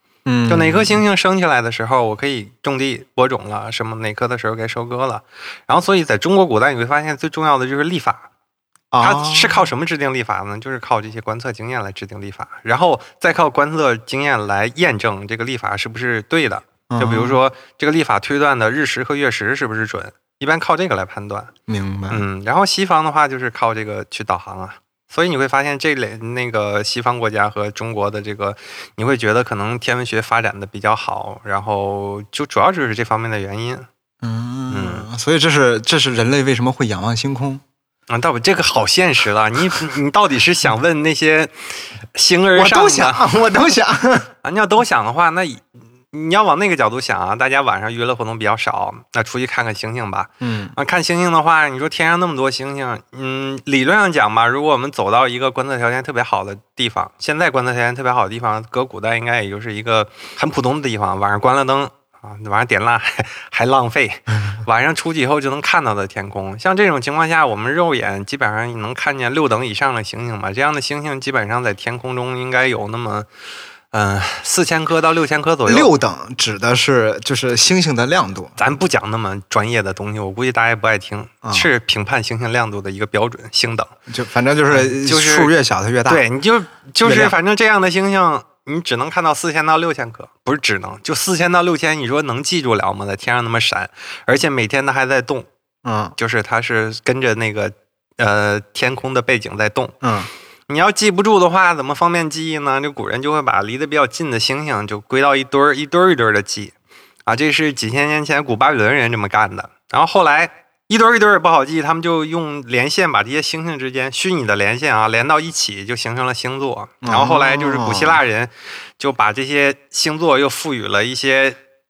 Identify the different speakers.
Speaker 1: 嗯，
Speaker 2: 就哪颗
Speaker 1: 个
Speaker 2: 星星升起来的时候，我可以种地播种了，什么哪颗的时候该收割了。然后，所以在中国古代，你会发现最重要的就是历法，
Speaker 1: 哦嗯
Speaker 2: 它是靠什么制定历法呢？就是靠这些观测经验来制定历法，然后再靠观测经验来验证这个历法是不是对的。
Speaker 1: 哦
Speaker 2: 就
Speaker 1: 嗯
Speaker 2: 比如说这个历法推断的日食和月食是不是准，一般靠这个来判断。
Speaker 1: 明白，
Speaker 2: 嗯，然后西方的话就是靠这个去导航啊，所以你会发现这类那个西方国家和中国的这个，你会觉得可能天文学发展的比较好，然后就主要就是这方面的原因
Speaker 1: 嗯，所以这是这是人类为什么会仰望星空？
Speaker 2: 啊。倒不，这个好现实了，你 你到底是想问那些形而
Speaker 1: 我
Speaker 2: 上
Speaker 1: 都
Speaker 2: 的
Speaker 1: 想，我都想。
Speaker 2: 啊？你要都想的话，那以你要往那个角度想啊，大家晚上娱乐活动比较少，那出去看看星星吧。
Speaker 1: 嗯
Speaker 2: 啊，看星星的话，你说天上那么多星星，嗯，理论上讲吧，如果我们走到一个观测条件特别好的地方，现在观测条件特别好的地方，搁古代应该也就是一个很普通的地方，晚上关了灯啊，晚上点蜡 还还浪费，晚上出去以后就能看到的天空，像这种情况下，我们肉眼基本上能看见六等以上的星星吧，这样的星星基本上在天空中应该有那么，嗯、四千颗到六千颗左右。
Speaker 1: 六等指的是就是星星的亮度。
Speaker 2: 咱不讲那么专业的东西，我估计大家也不爱听，
Speaker 1: 啊
Speaker 2: 是评判星星亮度的一个标准，星等。
Speaker 1: 就反正就是
Speaker 2: 嗯就是
Speaker 1: 数越小它越大。
Speaker 2: 对，你就就
Speaker 1: 月
Speaker 2: 是
Speaker 1: 亮
Speaker 2: 反正这样的星星，你只能看到四千到六千颗，不是只能就四千到六千，你说能记住了吗？在天上那么闪，而且每天它还在动，
Speaker 1: 嗯
Speaker 2: 就是它是跟着那个呃天空的背景在动。
Speaker 1: 嗯
Speaker 2: 你要记不住的话，怎么方便记忆呢？这古人就会把离得比较近的星星就归到一堆儿一堆儿一堆儿的记，啊，这是几千年前古巴比伦人这么干的。然后后来一堆儿一堆儿也不好记，他们就用连线把这些星星之间虚拟的连线啊连到一起，就形成了星座。然后后来就是古希腊人就把这些星座又赋予了一些。